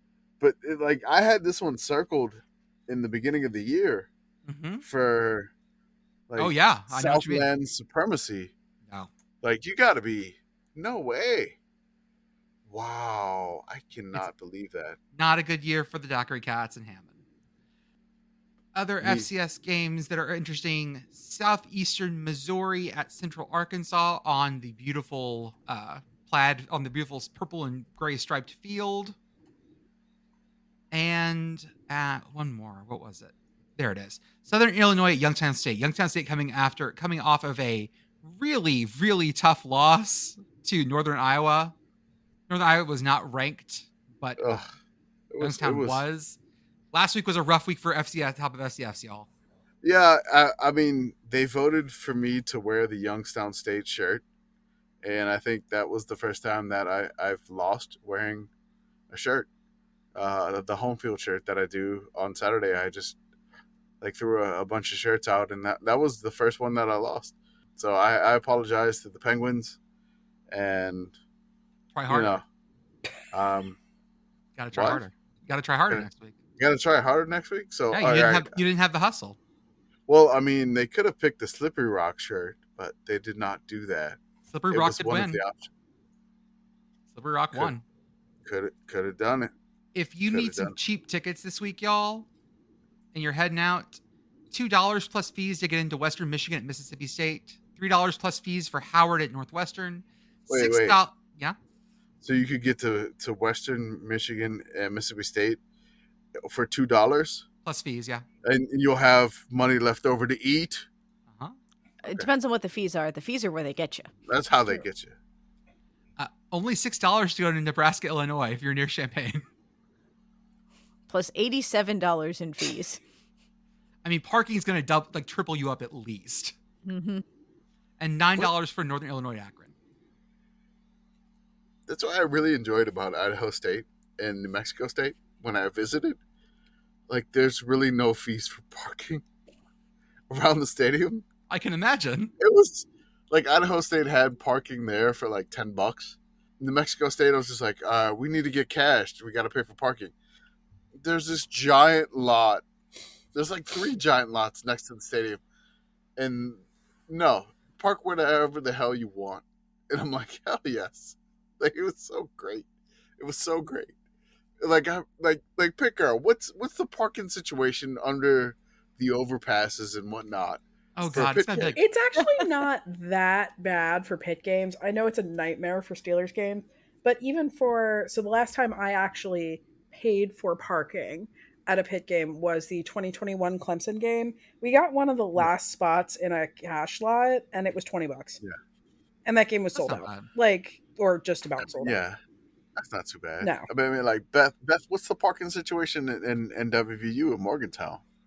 But it, like I had this one circled in the beginning of the year Mhm. for like oh yeah, I know what you mean. Southland supremacy. No. Like you got to be no way. Wow, I cannot believe that. Not a good year for the Dockery Cats in Hammond. Other Ye- FCS games that are interesting: Southeastern Missouri at Central Arkansas on the beautiful uh, plaid, on the beautiful purple and gray striped field, and uh, one more. What was it? There it is. Southern Illinois at Youngstown State. Youngstown State coming after coming off of a really really tough loss to Northern Iowa. Northern Iowa was not ranked, but Ugh. It was- it Youngstown was, was- Last week was a rough week for FCS, top of FCS, y'all. Yeah, I, I mean, they voted for me to wear the Youngstown State shirt, and I think that was the first time that I I've lost wearing a shirt, uh, the home field shirt that I do on Saturday. I just like threw a, a bunch of shirts out, and that that was the first one that I lost. So I, I apologize to the Penguins, and Try you harder. know, um, Gotta try What? harder. Gotta try harder Yeah. next week. gotta try harder next week. So Yeah, you all didn't right. have you didn't have the hustle. well, I mean, they could have picked the Slippery Rock shirt, but they did not do that. Slippery it Rock was did one of win. the options. Slippery Rock Could- won. Could could have done it. If you could've need some done. cheap tickets this week, y'all, and you're heading out, two dollars plus fees to get into Western Michigan at Mississippi State. Three dollars plus fees for Howard at Northwestern. Wait, Six wait. dollars. Yeah. So you could get to to Western Michigan and Mississippi State for two dollars, Plus fees. Yeah. and you'll have money left over to eat. Uh-huh. It depends on what the fees are. The fees are where they get you. That's how they get you. Uh, only six dollars to go to Nebraska, Illinois, if you're near Champaign. Plus eighty-seven dollars in fees. I mean, parking's gonna double, like triple you up at least. hmm and nine dollars for Northern Illinois Akron. That's what I really enjoyed about Idaho State and New Mexico State when I visited. Like, there's really no fees for parking around the stadium. I can imagine. it was like Idaho State had parking there for like ten bucks. New Mexico State, I was just like, uh, we need to get cashed. We got to pay for parking. There's this giant lot. There's like three giant lots next to the stadium, and no, park wherever the hell you want. And I'm like, hell yes. Like it was so great. It was so great. Like I like like Picker, what's what's the parking situation under the overpasses and whatnot? Oh For god, it's gonna be like It's actually not that bad for pit games. I know it's a nightmare for Steelers games, but even for so the last time I actually paid for parking at a pit game was the 2021 Clemson game. We got one of the Hmm. last spots in a cash lot and it was 20 bucks. Yeah. And that game was That's sold not out. bad. Like or just about sold out. Yeah, that's not too bad. No. I mean, I mean, like Beth, Beth, what's the parking situation in, in, in WVU in Morgantown?